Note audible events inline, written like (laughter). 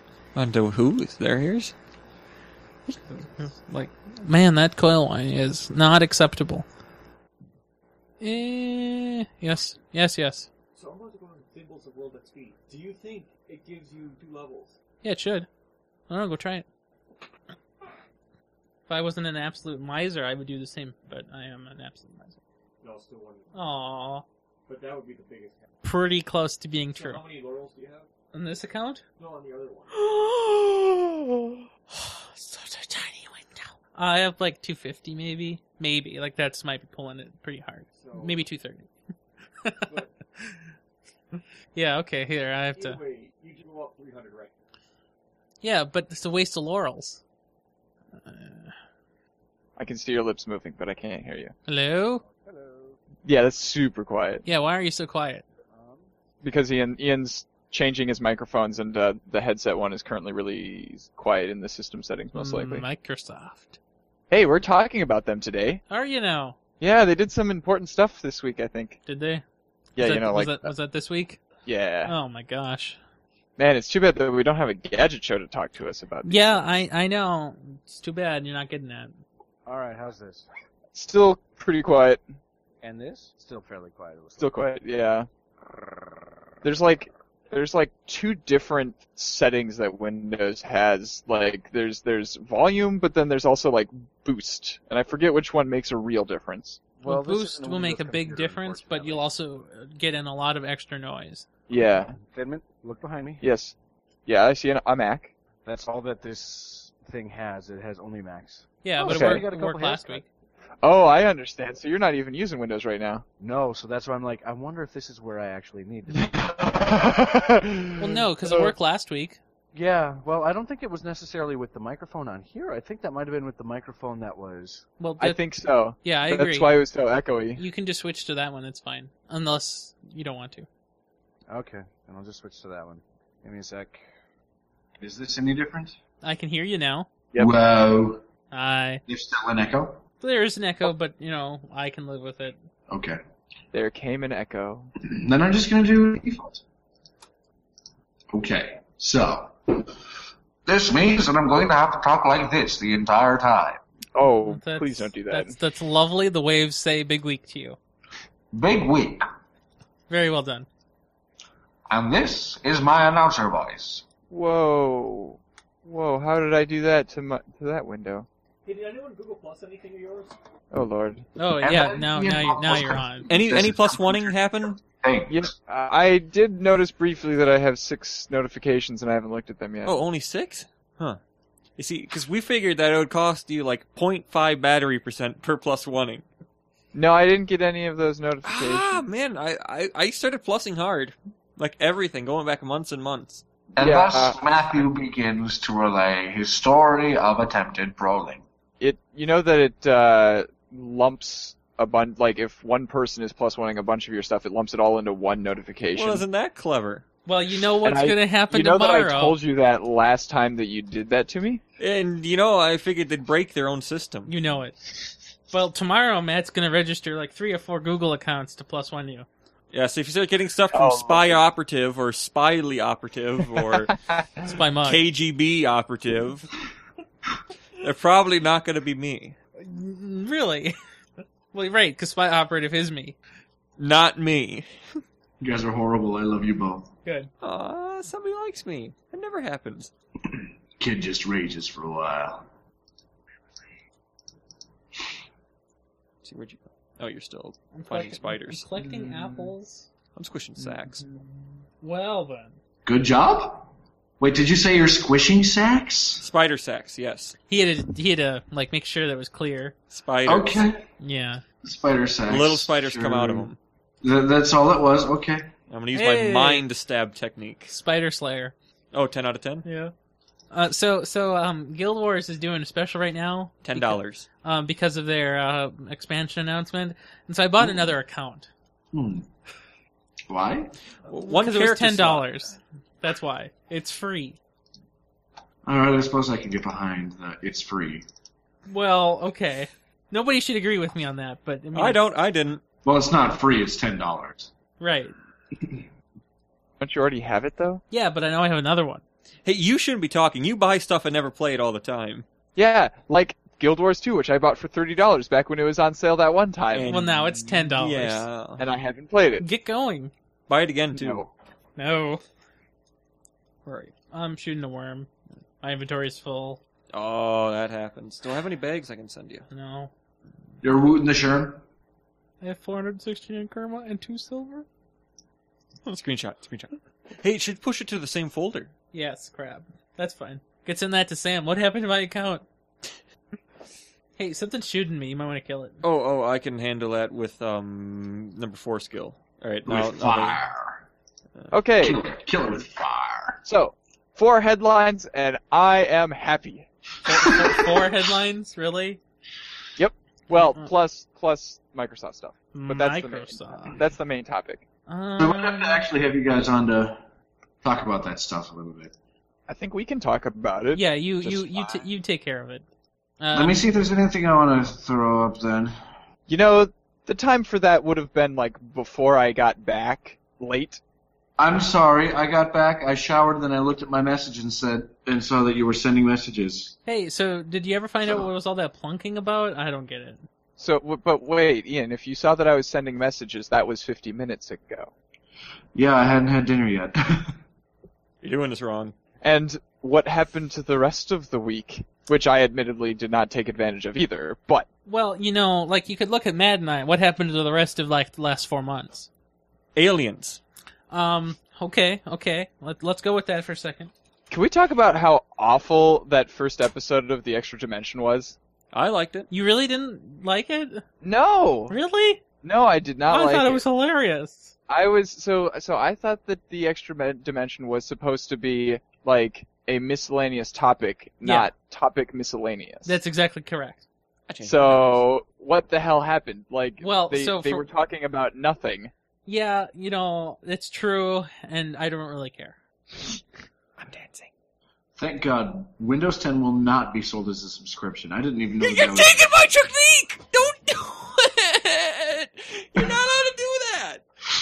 onto who's their ears. Like, man, that coil wine is not acceptable. Eh, yes, yes, yes. So I'm about to go on Symbols of World XP. Do you think it gives you two levels? Yeah, it should. I don't know. Go try it. If I wasn't an absolute miser, I would do the same. But I am an absolute miser. No, still one. Aw, But that would be the biggest. count. pretty close to being So true. how many laurels do you have? On this account, No, on the other one. (gasps) such a tiny window. I have like 250, maybe, maybe. Like that's might be pulling it pretty hard. So Maybe 230. But (laughs) Yeah. Okay. Here, I have either to. way, you can go up 300 right Yeah, but it's a waste of laurels. Uh, I can see your lips moving, but I can't hear you. hello. Hello. Yeah, that's super quiet Yeah. Why are you so quiet? Um, because Ian Ian's changing his microphones, and uh, the headset one is currently really quiet in the system settings, Hmm, most likely. Mm, Microsoft. Hey, we're talking about them today. Are you now? Yeah, they did some important stuff this week, I think. Did they? Yeah, was that, you know, was like that, was that this week? yeah, Oh my gosh. man, it's too bad that we don't have a gadget show to talk to us about. Yeah, I I know. It's too bad you're not getting that. All right, how's this? Still pretty quiet. And this? Still fairly quiet. it looks Still quiet. Yeah. There's like there's like two different settings that Windows has. Like there's there's volume, but then there's also like boost, and I forget which one makes a real difference. like. Well, this boost isn't will make a Windows big computer, difference, but you'll also get in a lot of extra noise. Yeah. unfortunately. Finman, look behind me. Yes. Yeah, I see an, a Mac. That's all that this thing has. It has only Macs. Yeah, Oh, but so you it got worked, a couple worked last haircuts. week. Oh, I understand. So you're not even using Windows (laughs) right now. No, so that's why I'm like, I wonder if this is where I actually need this. well, Well, no, because it worked last week. yeah, well, I don't think it was necessarily with the microphone on here. I think that might have been with the microphone that was. Well, I that- think so. Yeah, I That's agree. why it was so echoey. You can just switch to that one. It's fine, unless you don't want to. Okay, and I'll just switch to that one. Give me a sec. Is this any different? I can hear you now. Yep. Whoa. I There's still an echo? there is an echo, but you know I can live with it. Okay. There came an echo. Then I'm just going to do default. Okay. So, this means that I'm going to have to talk like this the entire time. Oh, That's- please don't do that. That's that's lovely. The waves say big week to you. Big week. Very well done. And this is my announcer voice. Whoa. Whoa, how did I do that to my to that window? Hey, did anyone Google Plus anything of yours? Oh lord. Oh And yeah, then now you now you now (laughs) also- you're on. Any- Any This any any is plus plus from oneing oneing future. happen? Thanks. Yes, I I did notice briefly that I have six notifications and I haven't looked at them yet. Oh, only six? Huh. You see, because we figured that it would cost you like 0.5 battery percent per plus oneing. No, I didn't get any of those notifications. Ah, man, I, I I started plussing hard, like everything, going back months and months. And Yeah, thus, uh, Matthew begins to relay his story of attempted brawling. It you know that it uh, lumps a bunch like if one person is plus oneing a bunch of your stuff, it lumps it all into one notification. Well, isn't that clever? Well, you know what's I- going to happen you know tomorrow. that I told you that last time that you did that to me? And you know, I figured they'd break their own system. You know it. Well, tomorrow Matt's going to register like three or four Google accounts to plus one you. Yeah, so if you start getting stuff from Oh. Spy Operative or Spyly Operative (laughs) or It's by mug. KGB Operative, they're probably not going to be me. Really? (laughs) well, right, because spy operative is me. Not me. You guys are horrible. I love you both. Good. Aw, somebody likes me. That never happens. Kid just rages for a while. See where'd you? Oh, you're still. Fighting spiders. I'm collecting apples. I'm squishing Mm-hmm. sacks. Well then, Good job? Wait, did you say you're squishing sacks? Spider sacks, yes. he had to, he had to like make sure that was clear. Spiders. Okay. Yeah. Spider sacks. Little spiders come out of Sure. them. Th- that's all it was. Okay. I'm gonna use my Hey. mind stab technique. Spider Slayer. Oh, 10 out of 10? Yeah. Uh, so so um, Guild Wars is doing a special right now. Ten dollars. Um, because of their uh, expansion announcement, and so I bought another account. Hmm. Why? One because it was character ten slot. dollars. That's why it's free. All right, I suppose I can get behind that. It's free. Well, okay. Nobody should agree with me on that, but I, mean, I don't. I didn't. Well, it's not free. It's ten dollars. Right. Don't you already have it though? Yeah, but I know I have another one. Hey, you shouldn't be talking. You buy stuff and never play it all the time. Yeah, like Guild Wars 2, which I bought for thirty dollars back when it was on sale that one time, And- Well, now it's $10. Yeah. and I haven't played it. Get going. Buy it again, too. No. No. Where are you? I'm shooting a worm. My inventory is full. Oh, that happens. Do I have any bags I can send you? No. You're wooting the Sherm. I have 469 karma and 2 silver? Oh, (laughs) screenshot, screenshot. Hey, it should push it to the same folder. Yes, crap. That's fine. Get send that to Sam. What happened to my account? (laughs) hey, something's shooting me. You might want to kill it. Oh, oh, I can handle that with um number four skill. All right, now, with now they- fire. Okay, Kill it. Kill it with fire. so four headlines, and I am happy. Four- (laughs) Four headlines, really? Well, Mm-hmm. Mm. plus plus Microsoft stuff. But that's the main- Microsoft. That's the main topic. We Um, might have to actually have you guys on to talk about that stuff a little bit. I think we can talk about it. yeah, you Just you you t- fine. you take care of it. Let Um, me see if there's anything I want to throw up then. You know, the time for that would have been like before I got back, late. I'm sorry. I got back. I showered. Then I looked at my message and said and saw that you were sending messages. hey, so did you ever find out what was all that plunking about? I don't get it. So, w- but wait, Ian, if you saw that I was sending messages, that was 50 minutes ago. Yeah, I hadn't had dinner yet. (laughs) you're doing this wrong. And what happened to the rest of the week, which I admittedly did not take advantage of either, but Well, you know, like you could look at Mad Knight. What happened to the rest of like the last four months? Aliens. Um. Okay. Okay. Let Let's go with that for a second. can we talk about how awful that first episode of The Extra Dimension was? I liked it. You really didn't like it, No! really? No, I did not I like thought it was hilarious. I was so so I thought that the extra men- dimension was supposed to be like a miscellaneous topic, Yeah. not topic miscellaneous. That's exactly correct. I changed so what the hell happened? Like Well, they so they for- were talking about nothing. Yeah, you know, it's true, and I don't really care. my notes. (laughs) I'm dancing. Thank God, Windows 10 will not be sold as a subscription. I didn't even know that. was- my technique. Don't do it. You're not allowed to do that.